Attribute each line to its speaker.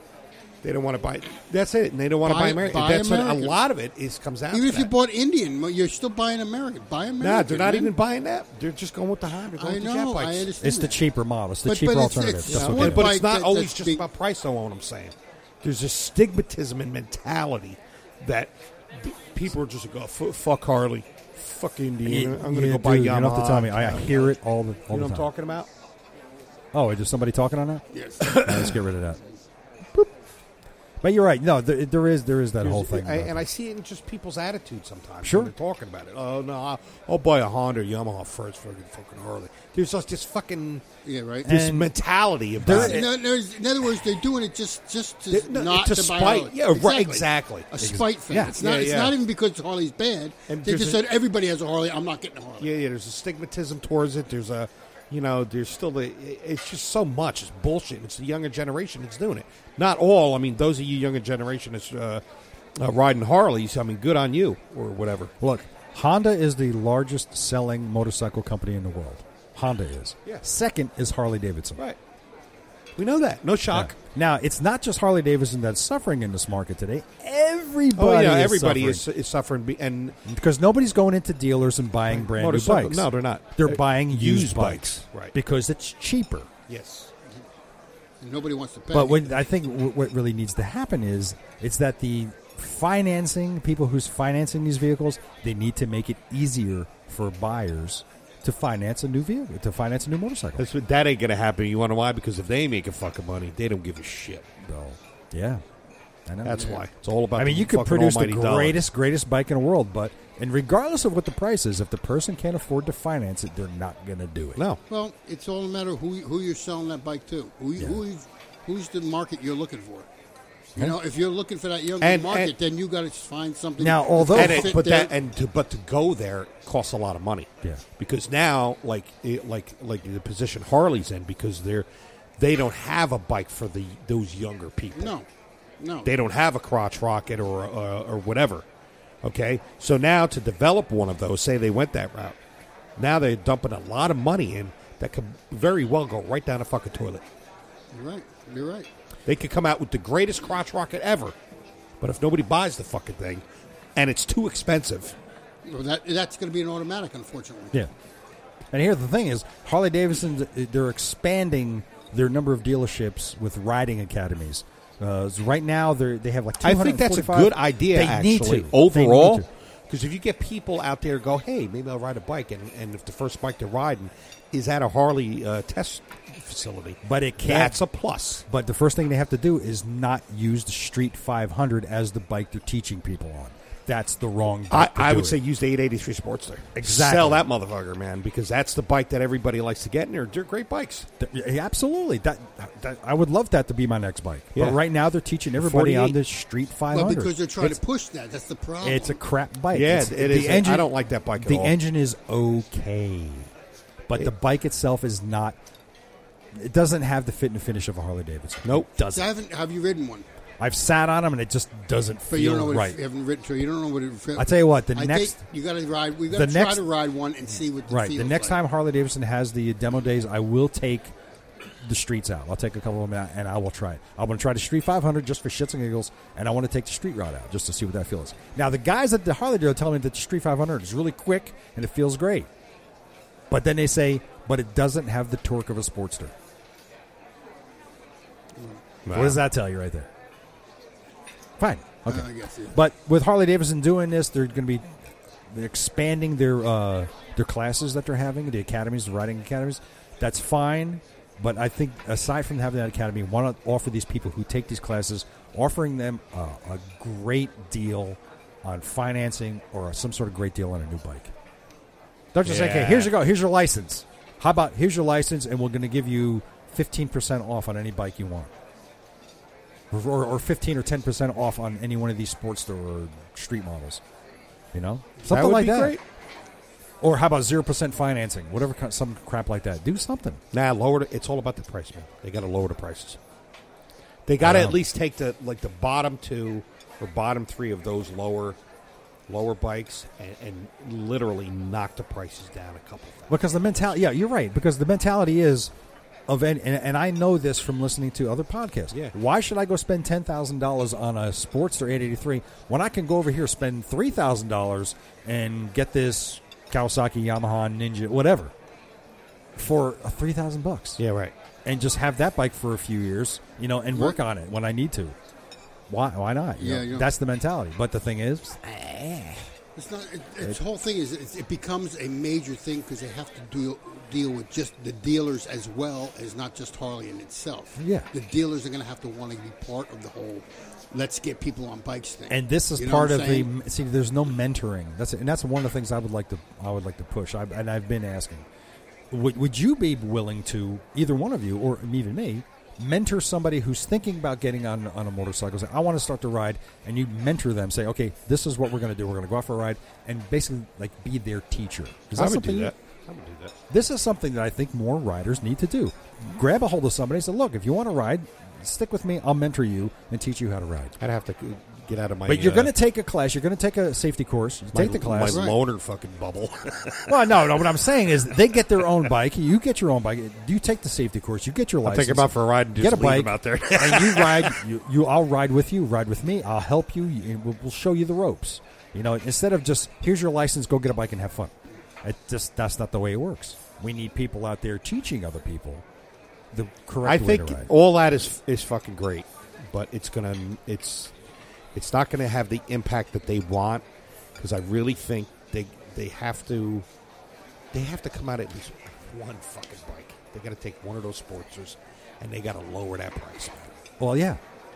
Speaker 1: They don't want to buy. That's it. And they don't want to
Speaker 2: Buy-
Speaker 1: buy American.
Speaker 2: buy
Speaker 1: that's what a
Speaker 2: American.
Speaker 1: lot of it is comes out.
Speaker 2: Even if you
Speaker 1: buy,
Speaker 2: bought Indian, well, you're still buying American. Buy American.
Speaker 1: nah, they're not
Speaker 2: man.
Speaker 1: even buying that. They're just going with the Honda. They're
Speaker 2: I
Speaker 1: going with the
Speaker 2: know.
Speaker 1: jet
Speaker 2: I
Speaker 1: bikes.
Speaker 2: understand.
Speaker 3: It's the
Speaker 2: that.
Speaker 3: cheaper model. It's the
Speaker 2: But-
Speaker 3: cheaper
Speaker 2: but it's-
Speaker 3: alternative.
Speaker 2: it's-
Speaker 3: That's
Speaker 2: yeah.
Speaker 1: You know,
Speaker 3: what
Speaker 2: One
Speaker 3: they
Speaker 1: but
Speaker 3: do.
Speaker 2: bike
Speaker 1: it's not
Speaker 2: that-
Speaker 1: always
Speaker 2: that's
Speaker 1: just
Speaker 2: big-
Speaker 1: about price. Though, what I'm saying, there's a stigmatism and mentality that th- people are just go "Fu- fuck Harley, fuck Indian. I'm going to
Speaker 3: Yeah,
Speaker 1: go buy
Speaker 3: dude,
Speaker 1: Yamaha.
Speaker 3: You don't have to tell me. I, I hear it all the all
Speaker 1: you know
Speaker 3: the
Speaker 1: what I'm
Speaker 3: time.
Speaker 1: talking about?
Speaker 3: Oh, is there somebody talking on that?
Speaker 2: Yes.
Speaker 3: No, let's get rid of that. Boop. But you're right. No, there, there is there is that whole thing.
Speaker 1: I,
Speaker 3: about-
Speaker 1: and I see it in just people's attitude sometimes.
Speaker 3: Sure.
Speaker 1: when they're talking about it. Oh no, I'll, I'll buy a Honda or Yamaha first, fucking fucking Harley. There's just this fucking
Speaker 2: Yeah, right.
Speaker 1: this
Speaker 3: And-
Speaker 1: mentality about
Speaker 3: There-
Speaker 1: it.
Speaker 2: No, no, in other words, they're doing it just just to
Speaker 1: They- no,
Speaker 2: not
Speaker 1: to
Speaker 2: to buy
Speaker 1: spite.
Speaker 2: Harley.
Speaker 1: Yeah, right, exactly.
Speaker 2: A spite thing.
Speaker 1: Yeah,
Speaker 2: it's not.
Speaker 1: yeah,
Speaker 2: It's
Speaker 1: yeah.
Speaker 2: not even because Harley's bad.
Speaker 1: And
Speaker 2: they
Speaker 1: there's
Speaker 2: just
Speaker 1: a-
Speaker 2: said everybody has a Harley. I'm not getting a Harley.
Speaker 1: Yeah, yeah. There's a stigmatism towards it. There's a, you know, there's still the. it- It's just so much. It's bullshit. It's the younger generation that's doing it. Not all. I mean, those of you younger generation that's uh, uh, riding Harleys. I mean, good on you or whatever.
Speaker 3: Look, Honda is the largest selling motorcycle company in the world. Honda is.
Speaker 1: Yeah.
Speaker 3: Second is Harley Davidson.
Speaker 1: Right. We know that. No shock.
Speaker 3: Yeah. Now it's not just Harley Davidson that's suffering in this market today. Everybody.
Speaker 1: oh yeah,
Speaker 3: is
Speaker 1: everybody
Speaker 3: suffering.
Speaker 1: is, is suffering. be- And
Speaker 3: because nobody's going into dealers and buying brand new
Speaker 1: Motorcycle-
Speaker 3: bikes.
Speaker 1: no, they're not.
Speaker 3: They're
Speaker 1: They're
Speaker 3: buying used,
Speaker 1: used
Speaker 3: bikes,
Speaker 1: bikes, right.
Speaker 3: Because it's cheaper.
Speaker 1: yes,
Speaker 2: And nobody wants to pay.
Speaker 3: But when I think w- what really needs to happen is it's that the financing people who's financing these vehicles they need to make it easier for buyers to finance a new vehicle to finance a new motorcycle.
Speaker 1: that's what, that ain't gonna happen. You want to why? Because if they ain't making fucking money, they don't give a shit.
Speaker 3: So, yeah, I know.
Speaker 1: That's why it's all about.
Speaker 3: I mean,
Speaker 1: the
Speaker 3: you could
Speaker 1: fucking
Speaker 3: produce the
Speaker 1: almighty dollar.
Speaker 3: greatest, greatest bike in the world, but and regardless of what the price is, if the person can't afford to finance it, they're not going to do it.
Speaker 1: No,
Speaker 2: well, it's all a matter of who who you're selling that bike to. Who you- who is, who's the market you're looking for. You know, if you're looking for that younger
Speaker 1: And-
Speaker 2: market,
Speaker 1: and-
Speaker 2: then you got to find something.
Speaker 3: Now,
Speaker 2: that's
Speaker 3: although-
Speaker 2: gonna
Speaker 1: and it,
Speaker 2: fit
Speaker 1: but
Speaker 2: their-
Speaker 1: that and to, but to go there costs a lot of money.
Speaker 3: Yeah.
Speaker 1: because now like it, like like the position Harley's in because they're they don't have a bike for the those younger people.
Speaker 2: no, no,
Speaker 1: they don't have a crotch rocket or uh, or whatever. Okay, so now to develop one of those, say they went that route, Now they're dumping a lot of money in that could very well go right down the fucking toilet.
Speaker 2: You're right. You're right.
Speaker 1: They could come out with the greatest crotch rocket ever, but if nobody buys the fucking thing, and it's too expensive,
Speaker 2: Well, that, that's going to be an automatic, unfortunately.
Speaker 3: Yeah. And here the thing is, Harley Davidson they're expanding their number of dealerships with riding academies. Uh, so right now they they have like
Speaker 1: I think that's a
Speaker 3: 245.
Speaker 1: good idea.
Speaker 3: They need
Speaker 1: actually,
Speaker 3: to They
Speaker 1: overall,
Speaker 3: need to.
Speaker 1: because if you get people out there to go, hey, maybe I'll ride a bike, and, and if the first bike they're riding is at a Harley uh, test facility,
Speaker 3: But it can't-
Speaker 1: That's a plus.
Speaker 3: But the first thing they have to do is not use the Street 500 as the bike they're teaching people on. That's the wrong.
Speaker 1: I,
Speaker 3: Bike to
Speaker 1: I
Speaker 3: do
Speaker 1: would
Speaker 3: it.
Speaker 1: say use the 883 Sportster.
Speaker 3: Exactly.
Speaker 1: Sell that motherfucker, man, because that's the bike that everybody likes to get, and they're, they're great bikes.
Speaker 3: Th- yeah, absolutely. That, that I would love that to be my next bike.
Speaker 1: Yeah.
Speaker 3: But right now they're teaching everybody on
Speaker 1: 48.
Speaker 3: the Street 500.
Speaker 2: Well, because they're trying
Speaker 3: It's-
Speaker 2: to push that. That's the problem.
Speaker 3: It's a crap bike.
Speaker 1: Yeah,
Speaker 3: it's,
Speaker 1: it
Speaker 3: the
Speaker 1: is. I
Speaker 3: Engine,
Speaker 1: don't like that bike at
Speaker 3: the
Speaker 1: all.
Speaker 3: engine is okay, but the bike itself is not. It doesn't have the fit and finish of a Harley Davidson.
Speaker 1: Nope.
Speaker 2: So I
Speaker 3: doesn't.
Speaker 2: haven't, have you ridden one?
Speaker 3: I've sat on them and it just doesn't
Speaker 2: But
Speaker 3: feel
Speaker 2: you don't know what
Speaker 3: right.
Speaker 2: it, you haven't ridden. So you don't know what it. Feels.
Speaker 3: I tell you what, the
Speaker 2: I
Speaker 3: next-
Speaker 2: think you got to ride. We got
Speaker 3: the
Speaker 2: to try
Speaker 3: next-
Speaker 2: to ride one and see what the
Speaker 3: right. The
Speaker 2: feels
Speaker 3: next
Speaker 2: like.
Speaker 3: time Harley Davidson has the demo days, I will take the streets out. I'll take a couple of them out and I will try it. I'm going to try the Street 500 just for shits and giggles, and I want to take the street route out just to see what that feels. Now, the guys at the Harley dealer tell me that the Street 500 is really quick and it feels great. But then they say, but it doesn't have the torque of a Sportster. What does that tell you right there? Fine. Okay.
Speaker 2: Uh, I guess, yeah.
Speaker 3: But with Harley Davidson doing this, they're going to be expanding their uh, their classes that they're having, the academies, the riding academies. That's fine, but I think aside from having that academy, why not offer these people who take these classes, offering them uh, a great deal on financing or some sort of great deal on a new bike. Don't just say, "Hey,
Speaker 1: Yeah.
Speaker 3: here's your go, here's your license." How about here's your license, and we're going to give you fifteen percent off on any bike you want, or, or, or fifteen or ten percent off on any one of these sports or street models. You know, something
Speaker 1: would
Speaker 3: like
Speaker 1: be
Speaker 3: that.
Speaker 1: great.
Speaker 3: Or how about zero percent financing? Whatever, kind- some crap like that. Do something.
Speaker 1: Nah, lower. The, it's all about the price, man. They got to lower the prices. They got to
Speaker 3: Wow.
Speaker 1: at least take the like the bottom two or bottom three of those lower lower bikes and, and literally knock the prices down a couple. Of
Speaker 3: Because the mentality, yeah, you're right. Because the mentality is of any, and, and I know this from listening to other podcasts.
Speaker 1: Yeah.
Speaker 3: Why should I go spend ten thousand dollars on a Sportster 883 when I can go over here spend three thousand dollars and get this Kawasaki, Yamaha, Ninja, whatever, for three thousand bucks?
Speaker 1: yeah, right.
Speaker 3: And just have that bike for a few years, you know, and work on it when I need to. Why? Why not? you
Speaker 2: Yeah,
Speaker 3: know?
Speaker 2: you know.
Speaker 3: that's the mentality. But the thing is,
Speaker 2: It's not. It, it's whole thing is it, it becomes a major thing because they have to deal deal with just the dealers as well as not just Harley in itself.
Speaker 3: Yeah.
Speaker 2: the dealers are going to have to want to be part of the whole. Let's get people on bikes thing.
Speaker 3: and this is
Speaker 2: You know
Speaker 3: part
Speaker 2: what
Speaker 3: of
Speaker 2: I'm saying?
Speaker 3: the see. There's no mentoring. That's and that's one of the things I would like to I would like to push. I, and I've been asking, would would you be willing to either one of you or even me mentor somebody who's thinking about getting on on a motorcycle? Say, I want to start to ride, and you mentor them. Say, okay, this is what we're going to do. We're going to go out for a ride, and basically like be their teacher. Is that something you-
Speaker 1: I would do that.
Speaker 3: this is something that I think more riders need to do. Grab a hold of somebody and say, look, if you want to ride, stick with me. I'll mentor you and teach you how to ride.
Speaker 1: I'd have to g- get out of my.
Speaker 3: But you're
Speaker 1: uh,
Speaker 3: going to take a class. You're going to take a safety course. You
Speaker 1: my-
Speaker 3: take the class.
Speaker 1: My
Speaker 2: Right.
Speaker 1: loner fucking bubble.
Speaker 3: Well, no, no. What I'm saying is, they get their own bike. You get your own bike. You take the safety course. You get your
Speaker 1: I'll
Speaker 3: license.
Speaker 1: take him out for a ride and just
Speaker 3: get a bike
Speaker 1: leave him out there.
Speaker 3: and you ride. You, you, I'll ride with you. Ride with me. I'll help you. you and we'll, we'll show you the ropes. You know, instead of just here's your license, go get a bike and have fun. It just that's not the way it works. We need people out there teaching other people the correct
Speaker 1: I
Speaker 3: way
Speaker 1: think
Speaker 3: to ride.
Speaker 1: all that is is fucking great, but it's gonna it's it's not gonna have the impact that they want because I really think they they have to they have to come out at least with one fucking bike. They got to take one of those sportsers and they got to lower that price.
Speaker 3: Well, yeah.